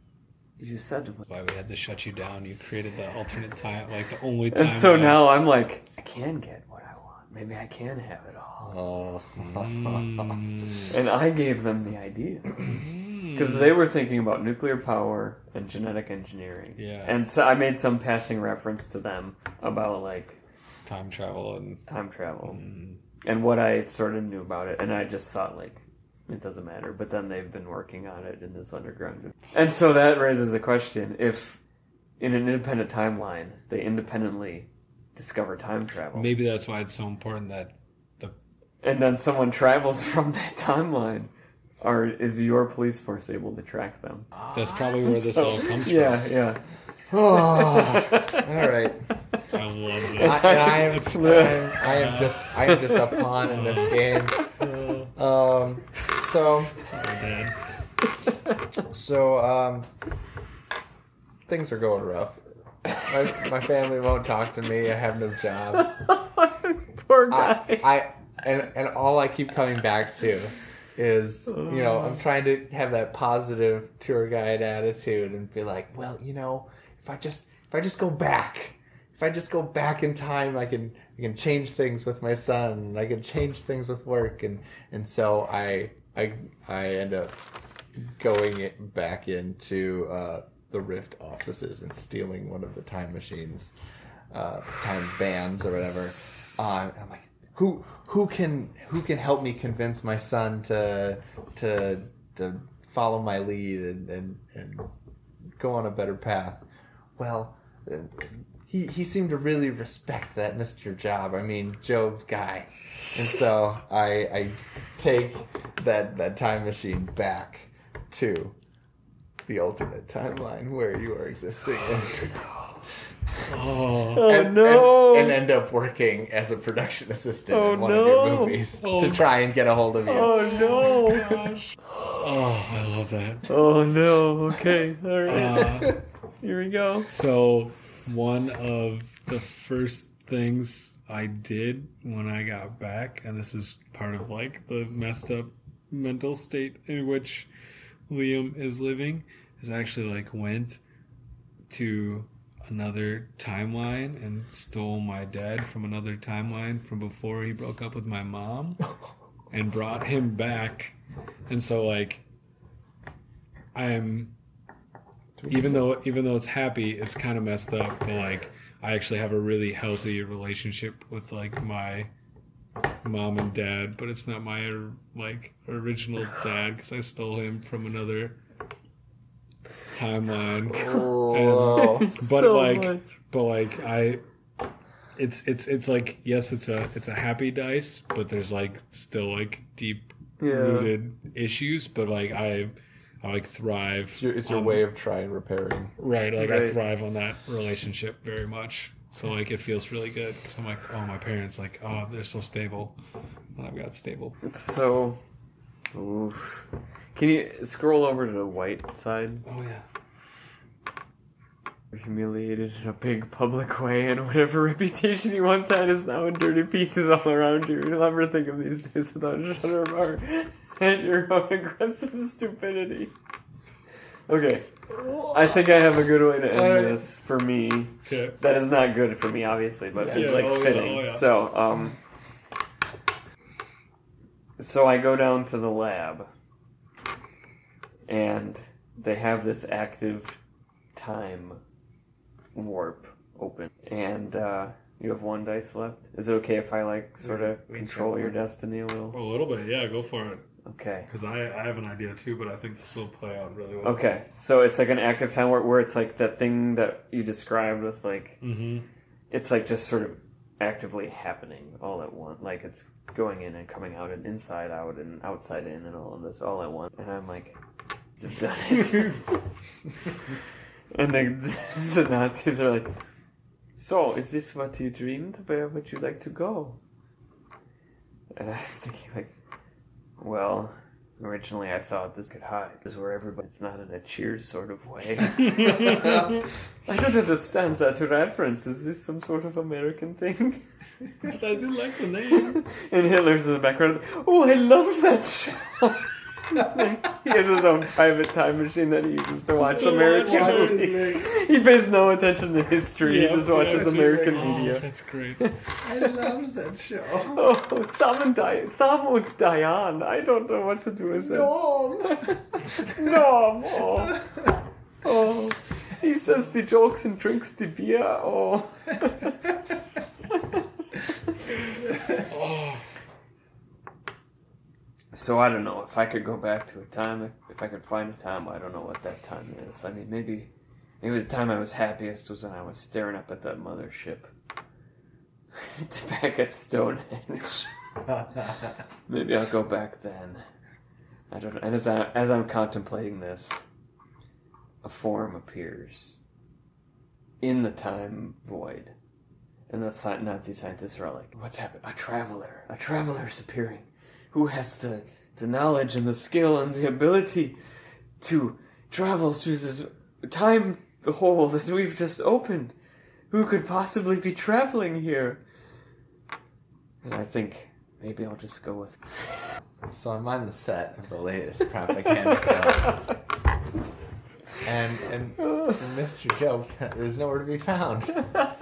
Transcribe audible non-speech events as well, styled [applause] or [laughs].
you said. was- why we had to shut you down you created the alternate time like the only time And so that- now I'm like, I can get what I want. Maybe I can have it all. Oh. Hmm. Mm. And I gave them the idea. Because they were thinking about nuclear power and genetic engineering. Yeah. And so I made some passing reference to them about like time travel and time travel and what I sort of knew about it. And I just thought like it doesn't matter. But then they've been working on it in this underground. And so that raises the question if in an independent timeline they independently discover time travel. Maybe that's why it's so important that the And then someone travels [laughs] from that timeline. Or is your police force able to track them? that's probably where this all comes from. Ah, Yeah, [laughs] yeah. All right. [laughs] I love I, this. and I am, I am, I am just, I am just a pawn in this game. Um, so, Sorry, Dad. so, um, things are going rough. My, my family won't talk to me. I have no job. This poor I, I and and all I keep coming back to is you know I'm trying to have that positive tour guide attitude and be like, well, you know, if I just if I just go back, if I just go back in time, I can I can change things with my son, and I can change things with work, and and so I I I end up going it back into uh, the Rift offices and stealing one of the time machines, uh, time vans or whatever. Uh, and I'm like, who who can who can help me convince my son to to to follow my lead and and, and go on a better path? Well. uh, He, he seemed to really respect that Mr. Job, I mean Job guy, and so I I take that that time machine back to the alternate timeline where you are existing and, Oh, and- no. and, end up working as a production assistant Oh, in one of no. your movies Oh, to no. try and get a hold of you. Oh no! oh, I love [laughs] that. Oh no! Okay, all right. Uh, Here we go. So, one of the first things I did when I got back, and this is part of like the messed up mental state in which Liam is living, is I actually like went to another timeline and stole my dad from another timeline from before he broke up with my mom and brought him back. And so, like, I'm even though even though it's happy, it's kind of messed up. But like, I actually have a really healthy relationship with like my mom and dad, but it's not my or- like original dad because I stole him from another timeline. Whoa. But So like, much. but like, I. It's it's it's like yes, it's a it's a happy dice, but there's like still like deep rooted issues. But like I, I like thrive. It's your, it's your on- way of trying repairing. Right, like I Right. thrive on that relationship very much. So like it feels really good because I'm like, oh, my parents like, oh, they're so stable. And I've got stable. It's so. Oof. Can you scroll over to the white side? Oh yeah. Humiliated in a big public way, and whatever [laughs] reputation he once had is now in dirty pieces all around you. You'll never think of these days without a shudder of [laughs] horror at your own aggressive stupidity. Okay, I think I have a good way to end Alright. this for me. Okay. That is not good for me, obviously, but it's Yeah, like oh, yeah, fitting. oh, yeah. So, um, so I go down to the lab, and they have this active time warp open, and uh, you have one dice left. Is it okay if I like sort of we control can- your destiny a little? A little bit, yeah. Go for it. Okay. Because I, I have an idea too, but I think this will play out really well. Okay, so it's like an active time warp where it's like that thing that you described with like Mm-hmm. [laughs] it's like just sort of actively happening all at once. Like it's going in and coming out and inside out and outside in and all of this all at once. And I'm like, I've done it. and the, [laughs] the Nazis are like, so is this what you dreamed? Where would you like to go? And I'm thinking like, well. Originally, I thought this could hide. This is where everybody—it's not in a Cheers sort of way. I don't understand that reference. Is this some sort of American thing? [laughs] But I do like the name. and Hitler's in the background. Oh, I love that show. [laughs] he has his own private time machine that he uses to watch Still American watch watching movies. it. He pays no attention to history. Yeah, he just yeah, watches just American like, oh, media. [laughs] That's great. I love that show. Oh, Sam and Di- Sam and Diane. I don't know what to do with that. No, oh, oh. He says the jokes and drinks the beer. Oh. Oh, [laughs] So I don't know if I could go back to a time, if I could find a time, I don't know what that time is. I mean, maybe, maybe the time I was happiest was when I was staring up at that mothership, [laughs] back at Stonehenge. Maybe I'll go back then. I don't know. And as, I, as I'm contemplating this, a form appears in the time void. And that's not, not the scientists are all like, what's happened? A traveler. A traveler is appearing who has the, the knowledge and the skill and the ability to travel through this time hole that we've just opened. Who could possibly be traveling here? And I think maybe I'll just go with. So I'm on the set of the latest [laughs] propaganda film. And, and Mr. Joe is nowhere to be found.